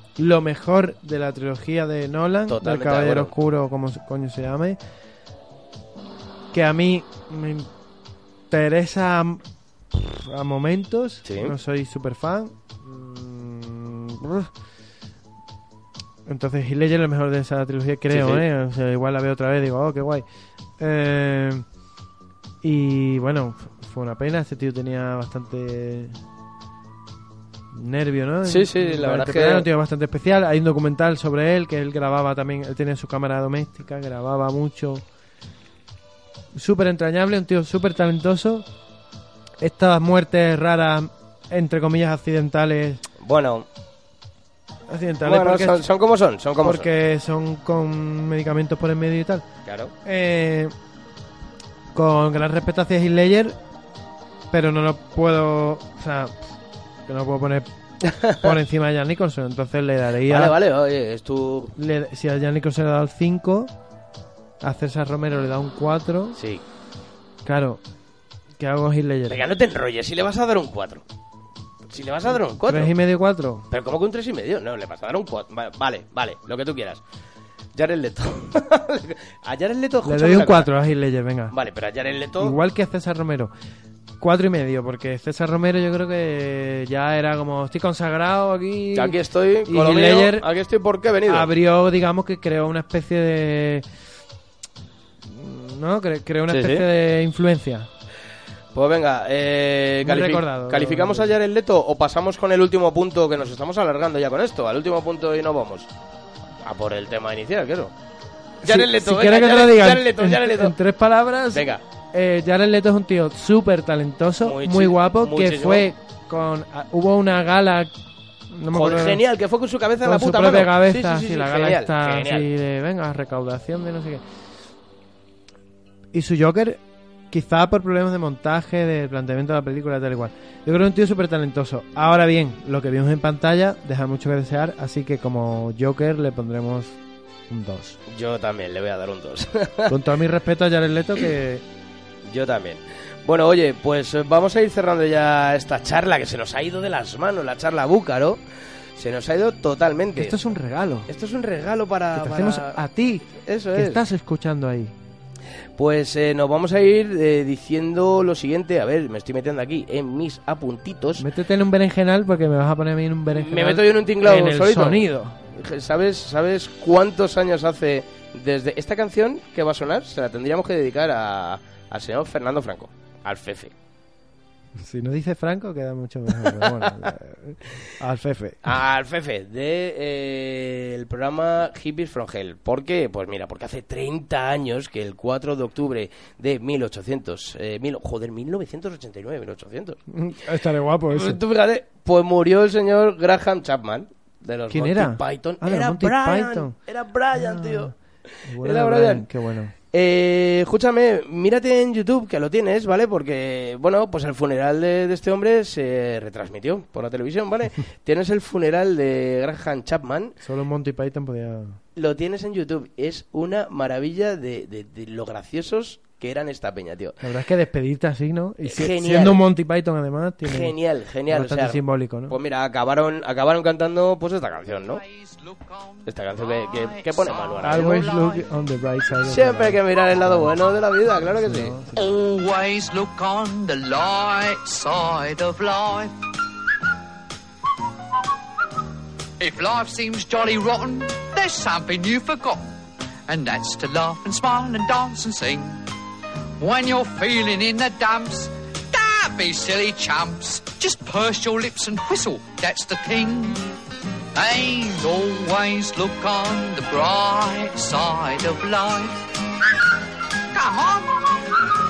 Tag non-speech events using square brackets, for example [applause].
lo mejor de la trilogía de Nolan, del Totalmente de Caballero acuerdo. Oscuro, como se- coño se llame, que a mí me interesa a, a momentos, Sí. no soy super fan. Entonces Heath Ledger es lo mejor de esa trilogía, creo, sí. ¿eh? O sea, igual la veo otra vez y digo, oh, qué guay. Eh, y bueno, f- fue una pena. Este tío tenía bastante nervio, ¿no? Sí, sí, la verdad es que- Era un tío bastante especial. Hay un documental sobre él que él grababa también. Él tenía su cámara doméstica, grababa mucho. Súper entrañable, un tío súper talentoso. Estas muertes raras, entre comillas, accidentales. Bueno, Accidentales bueno, porque, son, son como son, son como porque son con medicamentos por en medio y tal. son. Claro. Eh, con gran respeto hacia Heath Ledger, pero no lo puedo. O sea, que no lo puedo [laughs] poner por encima de Jan Nicholson. Entonces le daría. Vale, vale, oye, es tu... le- si a Jan Nicholson le da el 5, a César Romero le da un 4. Sí. Claro, ¿qué hago con Heath Ledger? Venga, no te enrolles, si le vas a dar un 4. Si le vas a dar un 4. ¿Tres y medio, cuatro? Pero ¿cómo que un 3 y medio? No, le vas a dar un 4. Vale, vale, lo que tú quieras. Jared Leto. [laughs] a Jared Leto... Le escúchame doy un una cosa. 4 a Heath Ledger, venga. Vale, pero a Jared Leto... Igual que a César Romero. Cuatro y medio, porque César Romero yo creo que ya era como, estoy consagrado aquí. que Aquí estoy, Y con lo Heath mío, Ledger aquí estoy porque he venido. abrió, digamos que creó una especie de... ¿No? Cre- creó una Sí, sí. especie de influencia. Pues venga, eh, Muy califi- recordado. ¿calificamos a Jared Leto o pasamos con el último punto que nos estamos alargando ya con esto? Al último punto y no vamos. A por el tema inicial, claro. Jared Si- Leto, si venga, quieres que te Jared- lo diga Jared Leto, en, Jared Leto. en tres palabras, Venga. eh, Jared Leto es un tío súper talentoso, Muy muy, chi- guapo, que muchísimo. fue con... ah, Hubo una gala... No me Con- acuerdo- genial, que fue con su cabeza en la con su puta propia mano. cabeza, sí, sí, sí, así, la gala genial, está genial. así de, venga, recaudación de no sé qué. Y su Joker, quizá por problemas de montaje, de planteamiento de la película, tal y cual. Yo creo que es un tío súper talentoso. Ahora bien, lo que vimos en pantalla deja mucho que desear, así que como Joker le pondremos un [laughs] 2. Yo también le voy a dar un 2. Con todo mi respeto a Jared Leto, que [laughs] Yo también. Bueno, oye, pues eh, vamos a ir cerrando ya esta charla que se nos ha ido de las manos, la charla Búcaro. Se nos ha ido totalmente. esto es un regalo. Esto es un regalo para... Que te para- hacemos a ti, Eso que es. estás escuchando ahí. Pues eh, nos vamos a ir eh, diciendo lo siguiente. A ver, me estoy metiendo aquí en mis apuntitos. Métete en un berenjenal porque me vas a poner a mí en un berenjenal. meto yo en un tinglado en el solito. sonido. ¿Sabes, ¿Sabes cuántos años hace desde esta canción que va a sonar? Se la tendríamos que dedicar a, al señor Fernando Franco, al Fefe. Si no dice Franco, queda mucho mejor. pero [laughs] bueno, eh, al Fefe. Al Fefe, de eh, el programa Hippies from Hell. ¿Por qué? Pues mira, porque hace 30 años que el 4 de octubre de 1800... Eh, mil, joder, 1989, 1800. Estaré guapo eso. Tú fíjate, pues murió el señor Graham Chapman. De los ¿Quién Monty era? Python. Ah, de los era Monty Brian. Python. Ah. Era Brian, tío. Era Era Brian. Qué bueno. Eh, escúchame, mírate en YouTube que lo tienes, ¿vale? Porque, bueno, pues el funeral de, de este hombre se retransmitió por la televisión, [laughs] ¿vale? tienes el funeral de Graham Chapman, Solo Monty Python podía. lo tienes en YouTube. Es una maravilla de, de- de lo graciosos que eran esta peña, tío. La verdad es que despedirte así, ¿no? Y si- Genial. siendo Monty Python, además, tiene. Genial, genial. o Bastante sea, simbólico, ¿no? Pues mira, acabaron, acabaron cantando pues esta canción, ¿no? Esta canción que, que- que pone Manuel. ahora mismo. Always look on the bright side. of Siempre hay life. que mirar el lado bueno de la vida, claro que sí. No, sí. Always look on the light side of life. If life seems jolly rotten, there's something you've forgotten, and that's to laugh and smile and dance and sing. When you're feeling in the dumps, don't be silly chumps. Just purse your lips and whistle, that's the thing. And always look on the bright side of life. Come on!